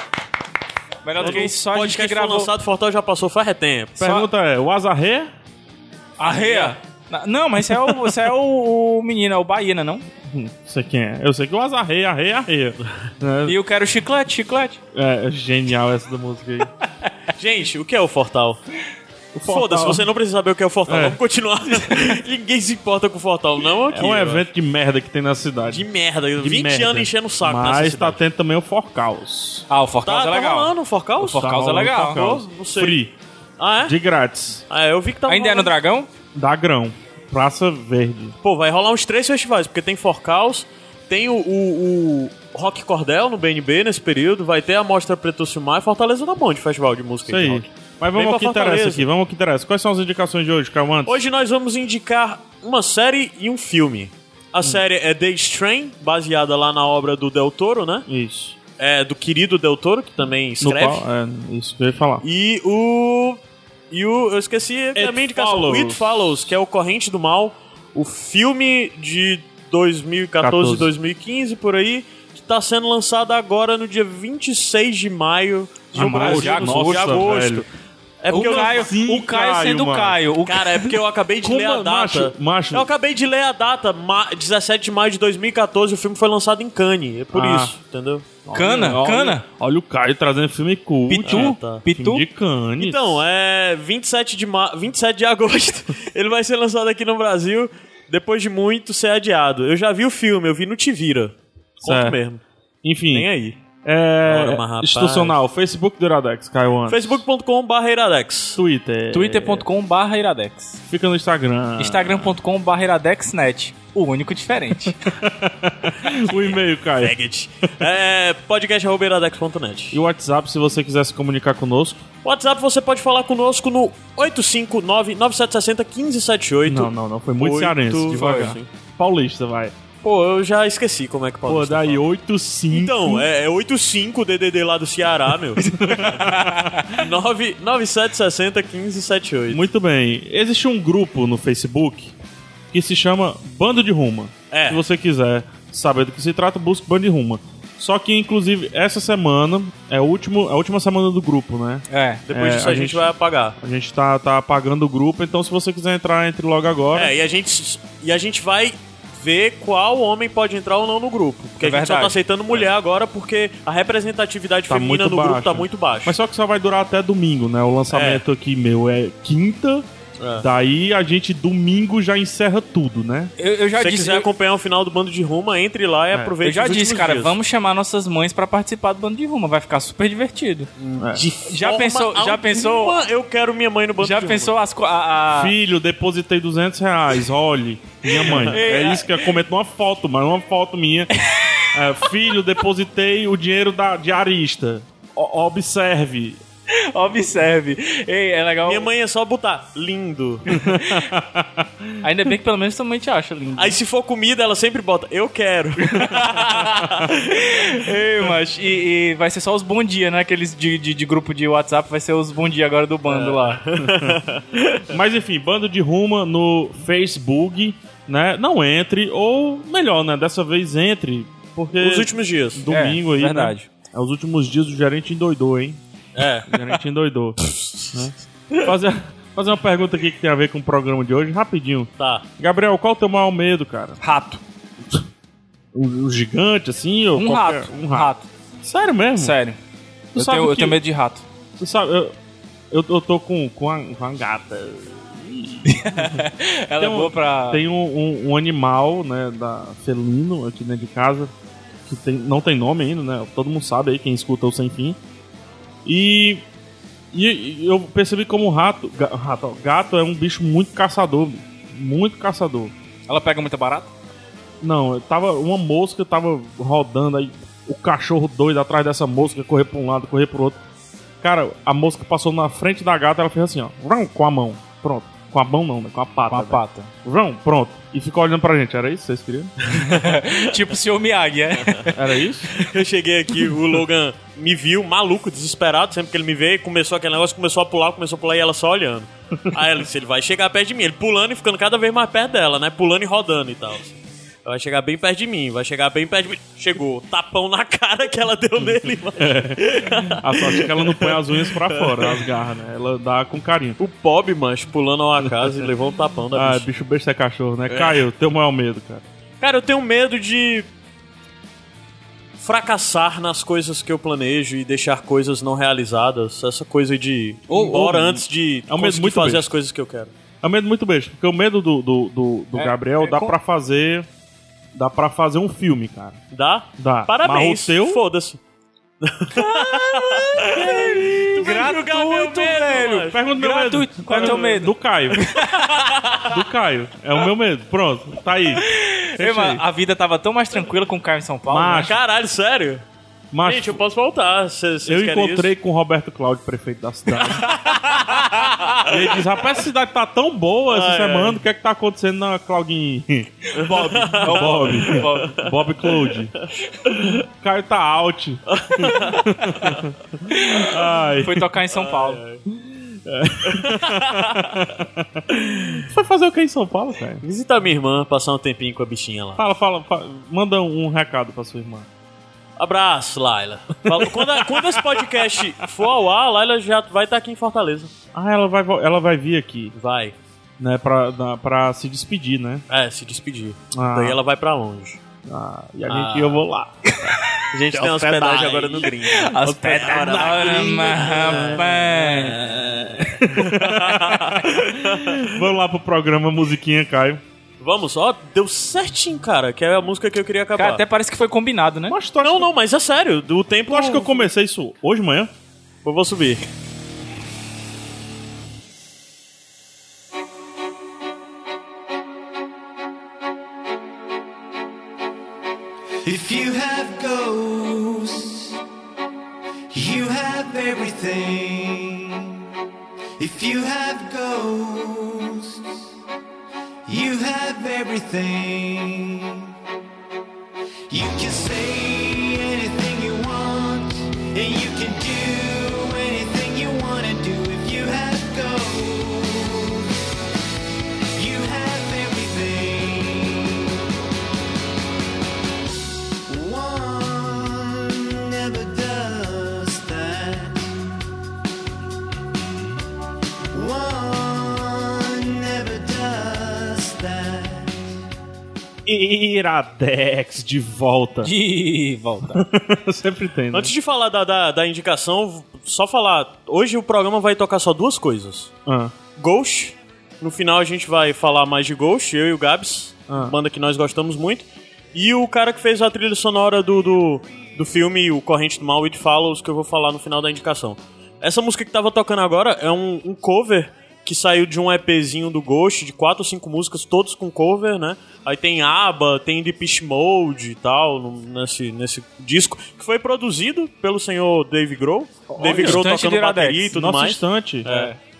Melhor do que isso, só a gente podcast que foi gravou. lançado, Fortal já passou faz tempo. Pergunta é, o Azarré? A Rea. Na- Não, mas esse é o, esse é o, o menino, é o Baína, não? Não sei quem é. Eu sei que o Azarré, Arré, Arré. E eu quero chiclete, chiclete. Né? É, é genial essa da música aí. Gente, o que é o Fortal? Fortal. Foda-se, você não precisa saber o que é o Fortal. É. Vamos continuar. Ninguém se importa com o Fortal, não aqui. É um ó. evento de merda que tem na cidade. de merda. De 20 merda. anos enchendo o saco nessa Mas tá cidade. tendo também o Forcaus. Ah, o Fortaleza Tá, é tá legal. rolando o Tá Forcal? O Forcaus é legal. Forcaus. Não sei. Free, Ah, é? de grátis. Ah, eu vi que tá Ainda é no Dragão? Da Grão. Praça Verde. Pô, vai rolar uns três festivais, porque tem Forcaus, tem o, o- o Rock Cordel no BNB nesse período, vai ter a Mostra Preto Silmar e Fortaleza tá bom de festival de música então. e Isso de aí. rock. Mas Vem vamos pra ao que interessa Fortaleza. aqui, vamos ao que interessa. Quais são as indicações de hoje, Caio Antes? Hoje nós vamos indicar uma série e um filme. A Hum. série é The Strain, baseada lá na obra do Del Toro, né? Isso. É, do querido Del Toro, que também No escreve. qual- é, isso que eu ia falar. E o. E o. Eu esqueci a minha indicação. Follows. It Follows, que é o Corrente do Mal, o filme de 2014, 14. 2015, por aí, que tá sendo lançado agora no dia 26 de maio no Ah, mas Brasil, já no nossa, sul de agosto. velho. É O porque eu. Caio, Sim, o Caio, Caio, sendo o mano. Caio. O Cara, é porque eu acabei de Como, ler a data. macho, macho? Eu acabei de ler a data, ma- 17 de maio de 2014, o filme foi lançado em Cannes, é por Ah. isso, entendeu? Cana, olha, cana. Olha o Caio trazendo filme cult. né? Pitu, É, tá. Pitu. Filme de Cannes. Então, é 27 de, ma... 27 de agosto. ele vai ser lançado aqui no Brasil, depois de muito ser adiado. Eu já vi o filme, eu vi no Tivira. Conto Certo. mesmo. Enfim. Nem aí. É, Ora, mas, rapaz. institucional. Facebook do Iradex, Caio Antes. Facebook.com.br Iradex. Twitter. twitter.com.br iradex Fica no Instagram. Ah. instagram.com.br iradexnet o único diferente O e-mail, Caio. Faggot. É podcast.iradex.net. E o WhatsApp, se você quiser se comunicar conosco. WhatsApp você pode falar conosco no 859 9760 1578. Não, não, não. Foi muito Oito- cearense, devagar. Foi, sim. Paulista, vai. Pô, eu já esqueci como é que pode Pô, daí 85. Então, é, é 85 DDD lá do Ceará, meu. 9 9760 1578. Muito bem. Existe um grupo no Facebook que se chama Bando de Ruma. É. Se você quiser saber do que se trata, busque Bando de Ruma. Só que, inclusive, essa semana é o último, a última semana do grupo, né? É. Depois é, disso a, a gente, gente- vai apagar. A gente tá, tá apagando o grupo, então se você quiser entrar, entre logo agora. É, e a gente e a gente vai ver qual homem pode entrar ou não no grupo, porque É a gente só tá verdade. aceitando mulher agora porque a representatividade Tá feminina muito no grupo baixa. tá muito baixa. Mas só que só vai durar até domingo, né? O lançamento aqui, meu, é quinta. É. Daí a gente, domingo, já encerra tudo, né? Eu, eu já Se você disse. quiser Eu, acompanhar o final do bando de Ruma, entre lá e eu aproveite. já os últimos disse, cara, dias. vamos chamar nossas mães pra participar do bando de ruma. Vai ficar super divertido. Hum, é. De Já forma pensou- já alguma, pensou- Eu quero minha mãe no bando Já de pensou as co- a, a- Filho, depositei 200 reais, olhe. Minha mãe. Ei, é isso que eu comento numa foto, mas uma foto minha. É, filho, depositei o dinheiro da diarista. O- observe. Observe. Ei, é legal. Ruma. Minha mãe é só botar lindo. Ainda bem que pelo menos tua mãe te acha lindo. Aí se for comida, ela sempre bota eu quero. Ei, mas e, e vai ser só os bom dia, né? Aqueles de, de, de grupo de WhatsApp, vai ser os bom dia agora do bando É. lá. Mas enfim, bando de ruma no Facebook, né? Não entre, ou melhor, né? Dessa vez entre, porque Os últimos dias. domingo É, aí. verdade. né? É os últimos dias do gerente endoidou, hein? É. O gerente endoidou. né? fazer, fazer uma pergunta aqui que tem a ver com o programa de hoje, rapidinho. Tá. Gabriel, qual é o teu maior medo, cara? Rato. Um, um gigante, assim? Ou Um qualquer- rato. Um rato. Sério Hum. mesmo? Sério. Tu Eu sabe tenho, eu que- tenho medo de rato. Tu sabe, eu, eu, eu tô com, com, a, com a gata. Ela Tem é um- boa pra. Tem um, um, um animal, né, da felino aqui dentro de casa, que tem, não tem nome ainda, né? Todo mundo sabe aí, quem escuta o Sem Fim. E, e, e eu percebi como o rato, ga- rato, ó, gato é um bicho muito caçador, muito caçador. Ela pega muita barata? Não, eu tava uma mosca tava rodando aí, o cachorro doido atrás dessa mosca, correr pra um lado, correr pro outro. Cara, a mosca passou na frente da gata, ela fez assim, ó, vrum, com a mão. Pronto. Com a mão não, né? Com a pata. Com a velho. pata. Vrum, pronto. E ficou olhando pra gente. Era isso que vocês queriam? tipo o senhor Miyagi, é? Era isso? Eu cheguei aqui, o Logan me viu, maluco, desesperado, sempre que ele me vê, começou aquele negócio, começou a pular, começou a pular e ela só olhando. Aí ela disse, ele vai chegar perto de mim, ele pulando e ficando cada vez mais perto dela, né? Pulando e rodando e tal. assim. Vai chegar bem perto de mim, vai chegar bem perto de mim. Chegou, tapão na cara que ela deu nele. É. mano. A sorte é que ela não põe as unhas pra fora, as garras, né? Ela dá com carinho. O Bob, mancho, pulando ao acaso e levou um tapão da Ah, bicha. bicho besta é cachorro, né? Caio, teu maior medo, cara. Cara, eu tenho medo de fracassar nas coisas que eu planejo e deixar coisas não realizadas. Essa coisa de ir Ou- embora ou- antes de É um medo conseguir muito fazer besta. as coisas que eu quero. É um medo muito besta, porque o medo do, do, do, do É, Gabriel é dá com- pra fazer... Dá pra fazer um filme, cara. Dá? Dá. Parabéns. Mas o teu- Foda-se. Gratuito, velho. Pergunta meu medo. Gratuito. Qual é o teu medo? Do Caio. do Caio. É o meu medo. Pronto, tá aí. Ei, Fecha aí. mas a vida tava tão mais tranquila com o Caio em São Paulo. Mas- Caralho, sério? Macho, Gente, eu posso voltar. Cês, eu vocês querem encontrei com o Roberto Cláudio, prefeito da cidade. E ele diz, rapaz, essa cidade tá tão boa essa Ai, semana, ai. o que é que tá acontecendo na Claudinha? né? Bob. É o Bob. Bob. Bob Cloud. Caio tá out. Ai. né? Foi tocar em São Paulo. Foi fazer o que em São Paulo, cara? isso? Visitar minha irmã, passar um tempinho com a bichinha lá. Fala, fala, fala. manda um recado pra sua irmã. Abraço, Laila. Falou- quando, a- quando esse podcast for ao ar, a Laila já vai estar aqui em Fortaleza. Ah, ela vai, vo- ela vai vir aqui, Vai. né, pra, na- pra se despedir, né? É, se despedir. Ah. Daí ela vai pra longe. Ah, e a Ah. gente, eu vou lá. A gente tem hospedagem agora no Gringo. As pedras, É, rapaz. Vamos lá pro programa Musiquinha, Caio. Vamos, ó, deu certinho, cara, que é a música que eu queria acabar. Cara, até parece que foi combinado, né? Mas tu acha, Não, que, não, mas é sério, do tempo. tu acha que eu comecei isso hoje de manhã? Eu vou subir. If you have ghosts, you have everything. If you have ghosts, you have everything. then you can do anything you want to do if you have gold. You have everything. One never does that. One never does that. Iradex de volta. De volta. Sempre tem, né? Antes de falar da, da, da indicação, só falar. Hoje o programa vai tocar só duas coisas. Ah, Ghost. No final a gente vai falar mais de Ghost, eu e o Gabs, Ah. banda que nós gostamos muito. E o cara que fez a trilha sonora do, do, do filme O Corrente do Mal, It Follows, que eu vou falar no final da indicação. Essa música que tava tocando agora é um, um cover que saiu de um EPzinho do Ghost, de quatro ou cinco músicas, todos com cover, né? Aí tem ABBA, tem Depeche Mode e tal, no- nesse, nesse disco, que foi produzido pelo senhor Dave Grohl. Dave Grohl estante de tocando Iradex. bateria e tudo nosso mais. instante. É.